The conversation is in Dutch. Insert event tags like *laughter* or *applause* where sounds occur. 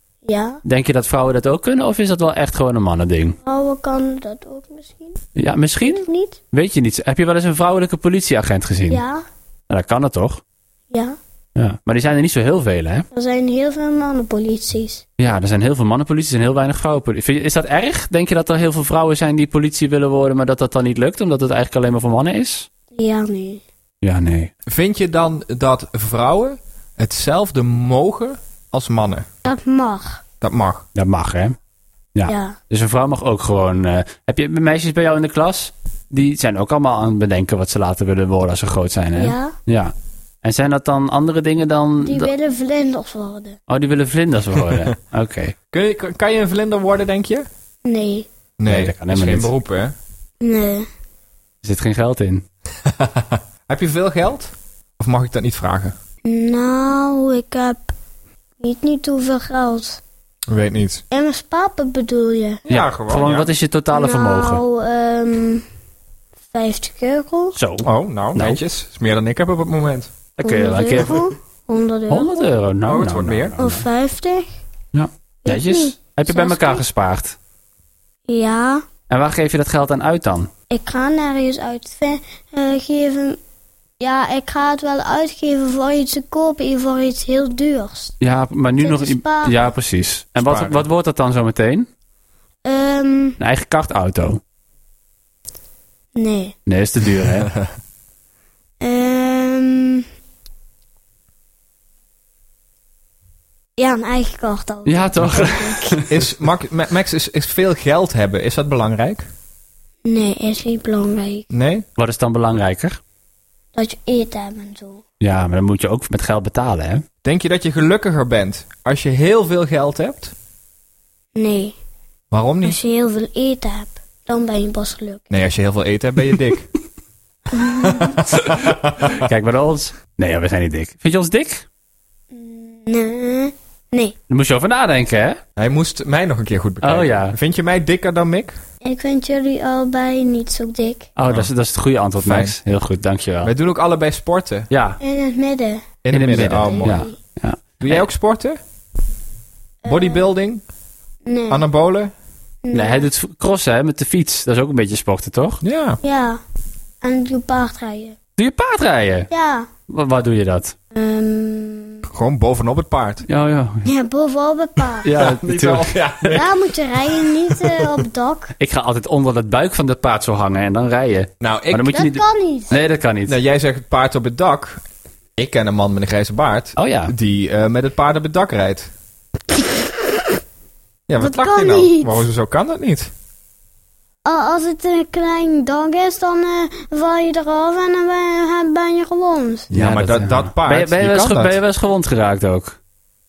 Ja, Denk je dat vrouwen dat ook kunnen, of is dat wel echt gewoon een mannending? vrouwen kan dat ook misschien. Ja, misschien. Of niet? Weet je niet. Heb je wel eens een vrouwelijke politieagent gezien? Ja, Nou, dat kan het toch? ja. Ja. Maar die zijn er niet zo heel veel, hè? Er zijn heel veel mannenpolities. Ja, er zijn heel veel mannenpolities en heel weinig vrouwenpolitie. Vind je- Is dat erg? Denk je dat er heel veel vrouwen zijn die politie willen worden, maar dat dat dan niet lukt, omdat het eigenlijk alleen maar voor mannen is? Ja, nee. Ja, nee. Vind je dan dat vrouwen hetzelfde mogen als mannen? Dat mag. Dat mag. Dat mag, hè? Ja. Ja. Dus een vrouw mag ook gewoon... eh, heb je meisjes bij jou in de klas? Die zijn ook allemaal aan het bedenken wat ze later willen worden als ze groot zijn, Ja. hè? Ja. En zijn dat dan andere dingen dan... Die dan- willen vlinders worden. Oh, die willen vlinders worden. *laughs* Oké. Kun je, kan- kan je een vlinder worden, denk je? Nee. Nee, dat kan is geen helemaal niet. beroep, hè? Nee. Er zit geen geld in. Heb je veel geld? Of mag ik dat niet vragen? Nou, ik heb niet, niet hoeveel geld. Weet niet. En mijn spapen bedoel je? Ja, gewoon, ja. wat is je totale vermogen? Nou, ehm 50 euro. Zo. Oh, nou, netjes. Dat is meer dan ik heb op het moment. Dan kun je wel een keer... 100 euro. 100 euro. Nou, Oh, nou, het wordt nou, meer. nou. Of 50? Ja. Netjes. niet. Heb je bij Zelfs elkaar niet. gespaard? Ja. En waar geef je dat geld aan uit dan? Ik ga nergens uitgeven. Ja, ik ga het wel uitgeven voor iets te kopen en voor iets heel duurs. Ja, maar nu Zit nog... te sparen. Ja, precies. En wat, Sparen. wat wordt dat dan zo meteen? Ehm, Een eigen kartauto? nee. Nee, is te duur, *laughs* hè? Ehm. ja, een eigen kort al. ja, toch? nou. Is, mag- Ma- Max, is, is veel geld hebben, is dat belangrijk? Nee, is niet belangrijk. Nee? wat is dan belangrijker? Dat je eten hebt en zo. Ja, maar dan moet je ook met geld betalen, hè? Denk je dat je gelukkiger bent als je heel veel geld hebt? Nee, Waarom niet? als je heel veel eten hebt, dan ben je pas gelukkig. Nee, als je heel veel eten hebt, ben je *laughs* dik. *laughs* Kijk maar naar ons. Nee, ja, we zijn niet dik. Vind je ons dik? Nee, nee. Daar moest je over nadenken, hè? Hij moest mij nog een keer goed bekijken. Oh, ja. Vind je mij dikker dan Mick? Ik vind jullie allebei niet zo dik. Oh, Dat, is, dat is het goede antwoord, Fijn. Max. Heel goed, dankjewel. Wij doen ook allebei sporten. In, Ja. In het midden. het het midden. midden. Oh, mooi. Ja. ja. Eh, mm. Doe jij ook sporten? Bodybuilding? Nee. Anabolen? Nee, hij doet crossen hè, met de fiets. Dat is ook een beetje sporten, toch? Ja. Ja, en ik doe paardrijden. Doe je paardrijden? Ja. Wa- waar doe je dat? Ehm, Gewoon bovenop het paard. Ja, ja. ja, bovenop het paard. Ja, Niet natuurlijk. wel- ja. Daar moet je rijden, niet eh, op het dak. *laughs* Ik ga altijd onder het buik van dat paard zo hangen en dan rijden. Nou, Maar ik, dan moet je Dat niet... kan niet. Nee, dat kan niet. nou, jij zegt het paard op het dak. Ik ken een man met een grijze baard. Oh ja. Die eh, met het paard op het dak rijdt. ja, wat Dat lacht kan hij nou? niet. Maar hoezo, zo kan dat niet? A- Als het een klein dak is, dan eh, val je eraf en dan ben, eh, ben je gewond. Ja, maar dat, dat paard, Ben je, ben, je die wel eens, kan ge- dat. ben je wel eens gewond geraakt ook?